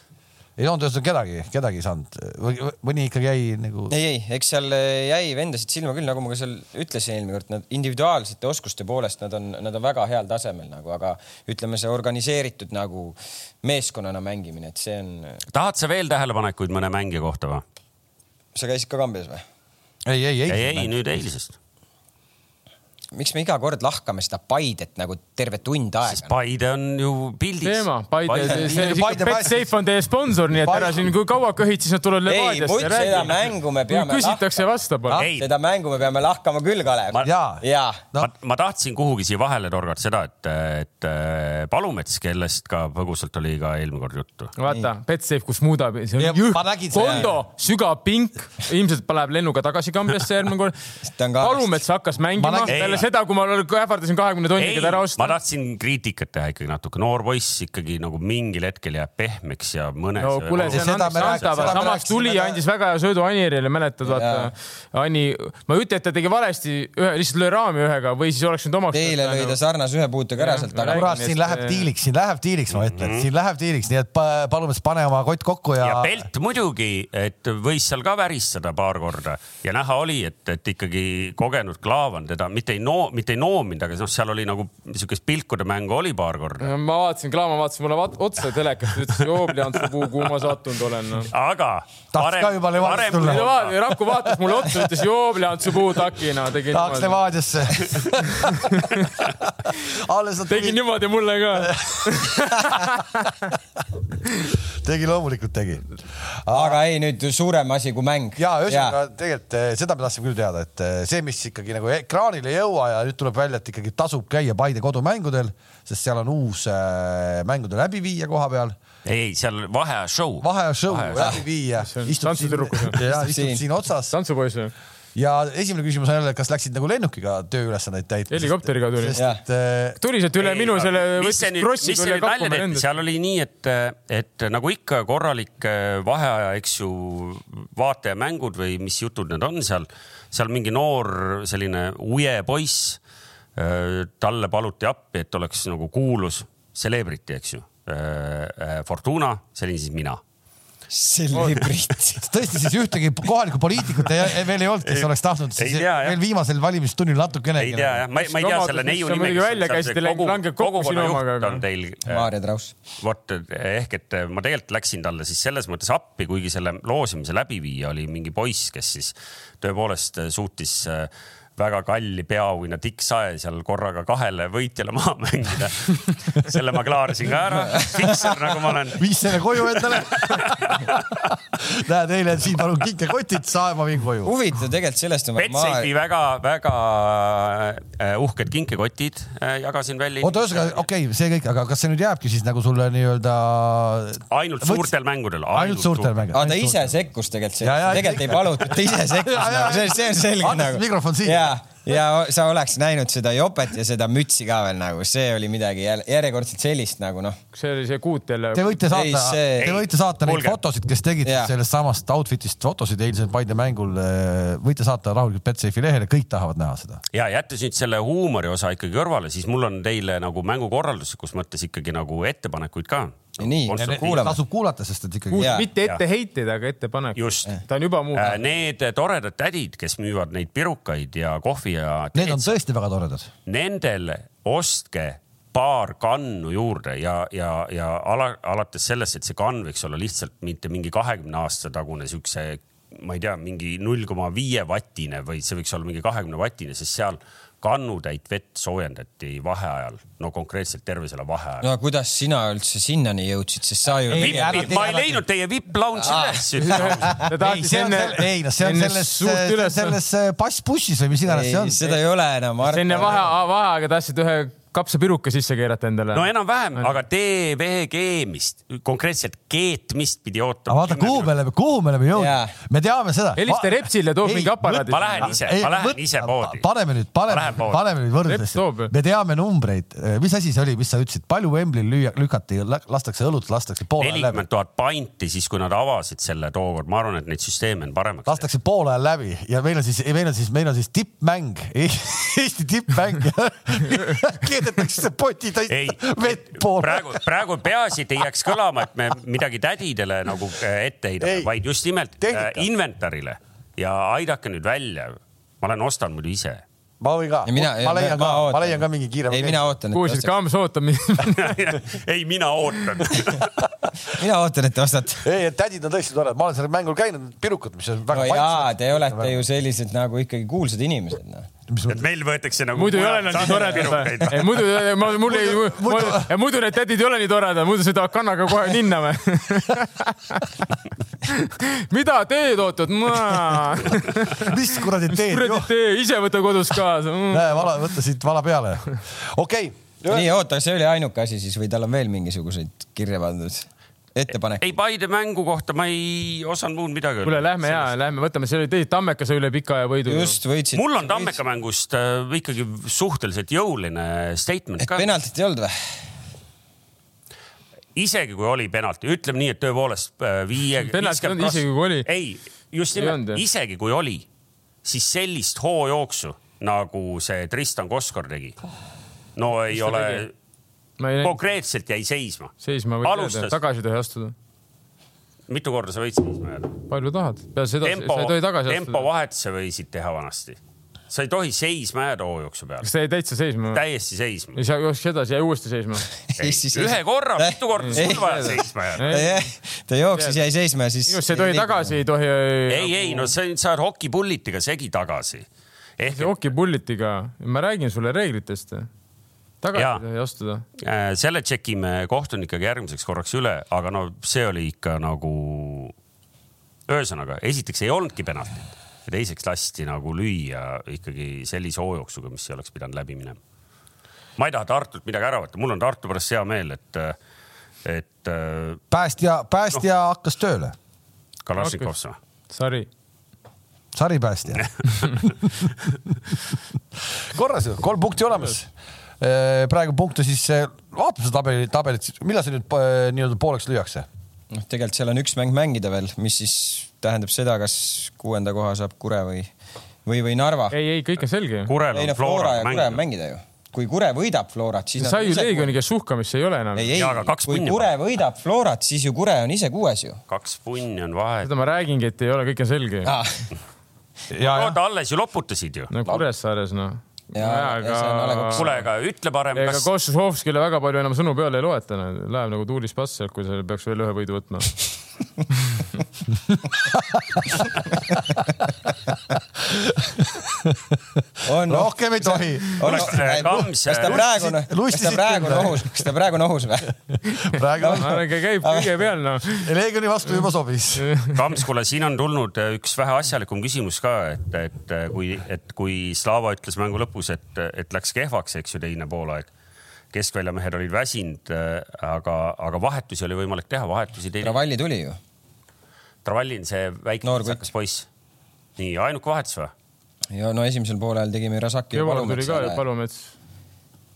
ei olnud ühesõnaga kedagi , kedagi ei saanud või või- mõni ikkagi jäi nagu . ei , ei , eks seal eh, jäi vendasid silma küll , nagu ma ka seal ütlesin eelmine kord , nad individuaalsete oskuste poolest nad on , nad on väga heal tasemel nagu , aga ütleme , see organiseeritud nagu meeskonnana mängimine , et see on , tahad sa veel tähelepanekuid mõne mängija kohta või ? sa käisid ka Kambjas või ? ei , ei , ei . ei , ei , nüüd eilsest . miks me iga kord lahkame seda Paidet nagu terve tund sest aega ? Paide on ju pildis . teema , Paide , see , see Paide- isegi Betsafe on teie sponsor , nii et ära siin , kui kaua köhid , siis nad tulevad Ei, Levadiasse muid- ja seda räägivad . mängu me peame kui küsitakse , vasta palun . ei , seda mängu me peame lahkama küll , Kalev . jaa . jaa , no. no ma, ma tahtsin kuhugi siia vahele torgata seda , et , et äh, Palumets , kellest ka põgusalt oli ka eelmine kord juttu . vaata , Betsafe , kus muudab , see Ja on jõhk ma nägin , seda. kondo , sügav pink , ilmselt läheb lennuga tagasi Kambjasse järgmine kord . ta on ka- Palumets hakkas mängima nägin- peale seda , kui ma ähvardasin kahekümne ei tonniga , ta ära ma osta . tahtsin kriitikat teha ikkagi natuke , noor poiss ikkagi nagu mingil hetkel jääb pehmeks ja mõnes no kuule , see seda on me andeks rääkisime- antava , seda me samas rääkisime tuli ka- ja andis väga hea söödu Anirile , mäletad , vaata . Ani , ma ei ütle , et ta tegi valesti , ühe , lihtsalt lõi raami ühega või siis oleks nüüd omaks . teile lõi ta sarnase ühe puutega ära Jah, sealt , räägi. aga kurat , siin äh, läheb diiliks , siin läheb diiliks , ma ütlen , siin läheb diiliks , nii et pa- palume siis pane oma kott kokku ja, Mhm. ja Pelt muidugi , et võis seal ka väristada paar korda ja näha oli , et , et ikkagi kogenud klaavan teda mitte ei noo- , mitte ei noominud , aga noh , seal oli nagu niisugust pilkude mängu oli paar korda . ma vaatasin , Klaama vaatas mulle vaat- otsa telekast , ütles , et joo , Leandro Puu , kuhu ma sattunud olen no. . aga . Tahaks Mm. ka juba Levadiasse tulla. ja vaat- ja Raku vaatas mulle otsa , ütles joo , Leandro Puu takina , tegin tahaks niimoodi , Levadiasse . alles nad tegin tulid , niimoodi mulle ka . tegi , loomulikult tegi . aga ei , nüüd suurem asi kui mäng . ja ühesõnaga tegelikult eh, seda me tahtsime küll teada , et eh, see , mis ikkagi nagu ekraanile ei jõua ja nüüd tuleb välja , et ikkagi tasub käia Paide kodumängudel , sest seal on uus eh, mängude läbiviija koha peal , ei , seal vaheaja show . vaheaja-show läbiviija See on istub siin tantsutüdrukud. , istub siin otsas tantsupoiss või ? ja esimene küsimus on jälle , kas läksid nagu lennukiga tööülesandeid täitma ? Helikopteriga tuli. sest et, eh, tuli sealt üle minu selle , mis see võttis nüüd , mis krossi see üle nüüd kappama välja tehti , lendas . seal oli nii , et , et nagu ikka korralik äh, vaheaja , eks ju , vaatajamängud või mis jutud need on seal , seal mingi noor selline uje poiss , talle paluti appi , et oleks nagu kuulus celebrity , eks ju , Fortuna , see olin siis mina . Celebrity . tõesti siis ühtegi kohalikku poliitikut ei, ei- veel ei olnud , kes oleks tahtnud Ei siis tea, jah. veel viimasel valimistunnil ei tea natukene . jah , ma ei , ma ei tea Omadus, selle mis neiu sa nime . muidugi välja käisid, langeb kokku sinu omaga, aga- on teil äh, Maarja Traus . vot ehk et ma tegelikult läksin talle siis selles mõttes appi , kuigi selle loosimise läbiviija oli mingi poiss , kes siis tõepoolest suutis äh, väga kalli peauina Dick Sae seal korraga kahele võitjale maha mängida . selle ma klaarisin ka ära , fikser nagu ma olen . viis selle koju endale . näed , eile siin palun kinkekotid , saa ma viin koju . huvitav tegelikult sellest on . Betsafe'i väga-väga äh, uhked kinkekotid äh, jagasin välja . oota , ühesõnaga , okei okay, , see kõik , aga kas see nüüd jääbki siis nagu sulle nii-öelda . ainult suurtel mängudel . ainult suurtel . mängudel . aga ta ise sekkus tegelikult Ja, ja, sellesse , tegelikult ei ikka. palutud , ta ise sekkus Ja, ja, nagu , see , see on selge Andis nagu . mikrofon siia. ja , ja o- sa oleks näinud seda jopet ja seda mütsi ka veel nagu , see oli midagi jälle- järjekordselt sellist nagu noh . see oli see kuut jälle . Te võite Ei, saata , see- te võite saata neid Kuulge. fotosid , kes tegid Jaa. sellest samast outfit'ist fotosid eilsel Paide mängul . võite saata rahulikult Betsafe'i lehele , kõik tahavad näha seda . ja jättes nüüd selle huumori osa ikkagi kõrvale , siis mul on teile nagu mängukorralduslikus mõttes ikkagi nagu ettepanekuid ka . nii , kuulame . tasub kuulata , sest et ikkagi . Jaa. mitte etteheiteid , aga ettepanek . Just. ta on juba Äh, muutunud . Need toredad tädid , kes müüvad neid pirukaid ja kohvi ja Need on teed , tõesti väga toredad . nendel ostke paar kannu juurde ja , ja , ja ala , alates sellest , et see kann võiks olla lihtsalt mitte mingi kahekümne aasta tagune siukse , ma ei tea , mingi null koma viie vatine , vaid see võiks olla mingi kahekümne vatine , sest seal kannutäit vett soojendati vaheajal , no konkreetselt terve selle vaheaja . no kuidas sina üldse sinnani jõudsid , sest sa ju . Ei, ära Ah. Vippi , ma ei leidnud teie vipp-lounge'i üles , ütleme ausalt . ta Äh, ei , tahtis see on enne , ei noh , see on enne selles , suurt üles- selles äh, passbussis või mis iganes see on . seda ei ole enam . enne vahe , vaheaega tahtsid ühe kapsapiruka sisse keerata endale . no enam-vähem , aga TVG-mist , konkreetselt keetmist pidi aga ootama . Ah, vaata , kuhu me oleme , kuhu me oleme Jaa. jõudnud , me teame seda . helista Repsile , toob mingi aparaadi . ma lähen ise , ma lähen ise poodi . paneme nüüd , paneme lähen , poodi. paneme nüüd Reps toob võrdlusesse ju. . me teame numbreid , mis asi see oli , mis sa ütlesid , palju Wembley'l lüüa , lükati , lastakse õlut , lastakse poole ajal läbi nelikümmend , tuhat panti siis , kui nad avasid selle tookord , ma arvan , et neid süsteeme on paremaks . lastakse poole ajal läbi ja meil on siis , meil on siis , meil on siis tippmäng , Eesti tippmäng . keedetakse poti ei täis vett , poole . praegu , praegu peaasi , et ei jääks kõlama , et me midagi tädidele nagu äh, ette heidame Ei. , vaid just nimelt äh, Tehnika. inventarile ja aidake nüüd välja . ma lähen ostan muidu ise ma võin ka , ma, ma leian ka , ma leian ka mingi kiirema ei , mina . ootan . kuulsid , Kaams ootab mind . ei , mina ootan . mina ootan , et te ostate . ei , et tädid on tõesti toredad , ma olen sellel mängul käinud , pirukad , mis on väga no jaa , te olete ju sellised nagu ikkagi kuulsad inimesed , noh . et meil võetakse nagu . muidu ei ole nad nii toredad . muidu , mul ei , muidu need tädid ei ole nii toredad , muidu sõidavad kannaga kohe ninna või ? mida teed ootad ? mis kuradi teed , kuradi tee , ise võta kodus kaasa . Mm. näe , vala , võta siit vala peale . okei okay. , nii , oota , see oli ainuke asi siis või tal on veel mingisuguseid kirja pandud ettepanekuid ? ei , Paide mängu kohta ma ei osanud muud midagi kuule , öelda . lähme ja lähme , võtame , see oli teie Tammeka sai üle pika aja võidu . just võitsid . mul on Tammeka mängust äh, ikkagi suhteliselt jõuline statement ehk ka . penaltit ei olnud või ? isegi kui oli penalti , ütleme nii , et tõepoolest äh, viie . Penalti ei olnud, isegi kui oli. ei , just Ei olnud, nimelt , jah. isegi kui oli , siis sellist hoojooksu nagu see Tristan Koskor tegi , no ei ta ole , tegi? ma ei näinud konkreetselt jäi seisma . seisma või Alustas. tagasi ei tohi astuda . mitu korda sa võid seisma jääda ? palju tahad , peaasi edasi , tempo sa ei tohi , tagasi tempo astuda . vahetuse võisid teha vanasti . sa ei tohi seisma jääda hoojooksu peale , kas ta jäi täitsa seisma või ? täiesti seisma . ei saa , jooksis edasi , jäi uuesti seisma . Ei, ühe korra , mitu korda sul vaja seisma jääda ? ta jooksis , jäi seisma ja siis . minu arust sa ei tohi . tagasi , ei tohi . ei , ei , no see , sa oled hokipullitega segi tagasi . ehk see hokipullitiga , ma räägin sulle reeglitest . tagasi Jaa. ei tohi astuda . äh, selle tšekime kohtunikega järgmiseks korraks üle , aga no see oli ikka nagu , ühesõnaga , esiteks ei olnudki penaltit ja teiseks lasti nagu lüüa ikkagi sellise hoojooksuga , mis ei oleks pidanud läbi minema . ma ei taha Tartult midagi ära võtta , mul on Tartu pärast hea meel , et , et äh, päästja , päästja no. hakkas tööle , Kalašnikov sa . sari . saripäästja . korras , kolm punkti olemas . praegu punkte siis , vaatame seda tabeli , tabelit , millal see nüüd eh, nii-öelda pooleks lüüakse ? noh , tegelikult seal on üks mäng mängida veel , mis siis tähendab seda , kas kuuenda koha saab Kure või , või , või Narva . ei , ei , kõik on selge . Kurel ei on no Flora Flora ja Kure on mäng . mängida ju . kui Kure võidab Florat , siis . sai ju Leegioniga suhkamist , ei ole enam . ei , ei Jaa, aga , kaks kui punni Kure võidab Florat , siis ju Kure on ise kuues ju . kaks punni on vahet . seda ma räägingi , et ei ole , kõik on selge . Ah, oota , alles ju loputasid ju . no Kuressaares noh . ja see on A Le Coq. kuule , aga ütle parem , ega kas , Košušovskile väga palju enam sõnu peale ei loeta , läheb nagu tuulis pass sealt , kui seal peaks veel ühe võidu võtma . on rohkem ei tohi . on Oleks see eh, Kams- kas ta praegu on , kas ta Lustisid praegu on küll, ohus , kas ta praegu on ohus või ? praegu on aga käib kõige peal noh . Leegioni vastu juba sobis . Kams , kuule , siin on tulnud äh, üks vähe asjalikum küsimus ka , et , et äh, kui , et kui Slava ütles mängu lõpus , et , et läks kehvaks , eks ju , teine poolaeg . keskväljamehed olid väsinud , aga , aga vahetusi oli võimalik teha , vahetusi teinud . Ravalli tuli ju . Travallin , see väike Noor kutt. sakkas poiss . nii , ainuke vahetus või ? ja no esimesel poolel tegime Rasaki ja Jõval tuli ka Palumetsa . Palumets .